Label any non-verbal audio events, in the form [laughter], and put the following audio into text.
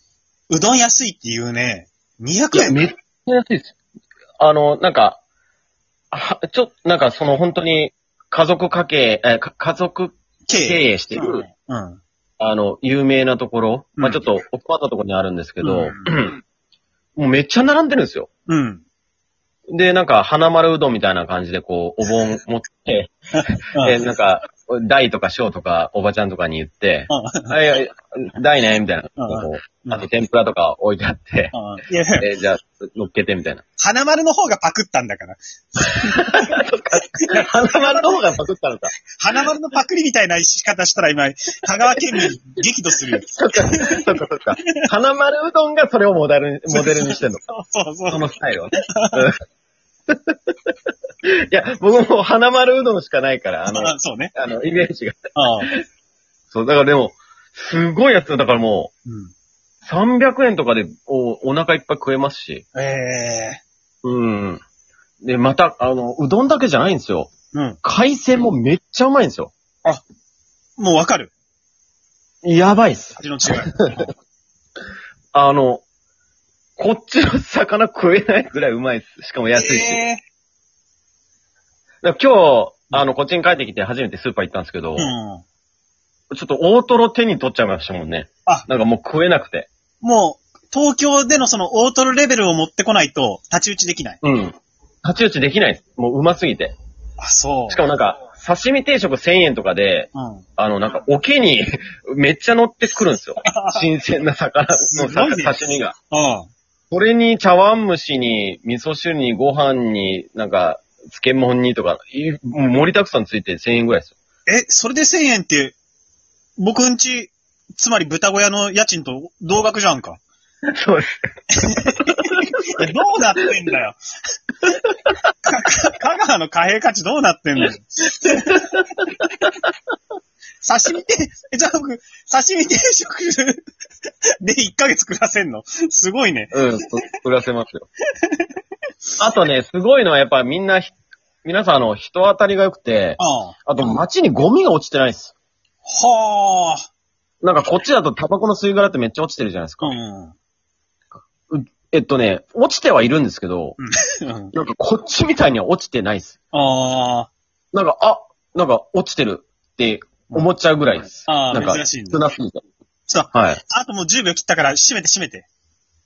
うどん安いっていうね。い200や、円。めっちゃ安いですよ。あの、なんか、は、ちょっと、なんかその本当に、家族家計、え、か家族経経営してる、うん。あの、有名なところ、まあうんちょっと奥まったところにあるんですけど、うんもうめっちゃ並んでるんですよ。うん。で、なんか、花丸うどんみたいな感じで、こう、お盆持って、で、なんか、大とか小とか、おばちゃんとかに言って、はい、はい大ね、みたいな。うんこううんあと、天ぷらとか置いてあって、うんいやいやえじゃあ、乗っけて、みたいな。花丸の方がパクったんだから。 [laughs] 花丸の方がパクったのか。花丸のパクリみたいな仕方したら今、香川県民激怒するよ。そっか、そっか、そっか。花丸うどんがそれをモデルに、モデルにしてんの。 [laughs] そうそう [laughs] そ。そうのスタイルをね。うん [laughs] いや、僕も花丸うどんしかないから、あの、そうね。あの、イメージが。うんそう、だからでも、すごいやつだだからもうう、300円とかでおお腹いっぱい食えますし。ん。えうん。で、また、あの、うどんだけじゃないんですよ。えうん。海鮮もめっちゃうまいんですよ。もうわかる。やばいっす。味の違い。あの、こっちの魚食えないぐらいうまいっす。しかも [laughs] 安いし。えだから今日、あの、こっちに帰ってきて初めてスーパー行ったんですけど、えうん。ちょっと大トロ手に取っちゃいましたもんね。あなんかもう食えなくて。もう、東京でのその大トロレベルを持ってこないと、立ち打ちできない。うん。立ち打ちできないです。もううますぎて。あ、そう。しかもなんか、刺身定食1000円とかで、も、うん。あの、なんか、桶に [laughs] めっちゃ乗ってくるんです [laughs] よ。新鮮な魚すのごいさね刺身が。あこれに茶碗蒸しに、味噌汁にご飯に、なんか、漬物にとか、いもう盛りだくさんついて1000円ぐらいですよ。あ。え、それで1000円って、僕んち、つまり豚小屋の家賃と同額じゃんか。そうです。 [laughs] えどうなってんだよ。かか香川の貨幣価値どうなってんだよ。刺身定、え、じゃあ僕、刺身定食で1ヶ月暮らせんのすごいね。うん、そ暮らせますよ。 [laughs] あとね、すごいのはやっぱみんなひ、皆さんあの、人当たりが良くて、ああ。あと街にゴミが落ちてないです。はあ。なんかこっちだとタバコの吸い殻ってめっちゃ落ちてるじゃないですか。うん。えっとね、落ちてはいるんですけど、うんなんかこっちみたいには落ちてないです。あなんか、あ、なんか落ちてるって思っちゃうぐらいです。あ。あなんかあ、珍しいん少だ。なすぎて。ちょっと、はい。あともう10秒切ったから、閉めて閉めて。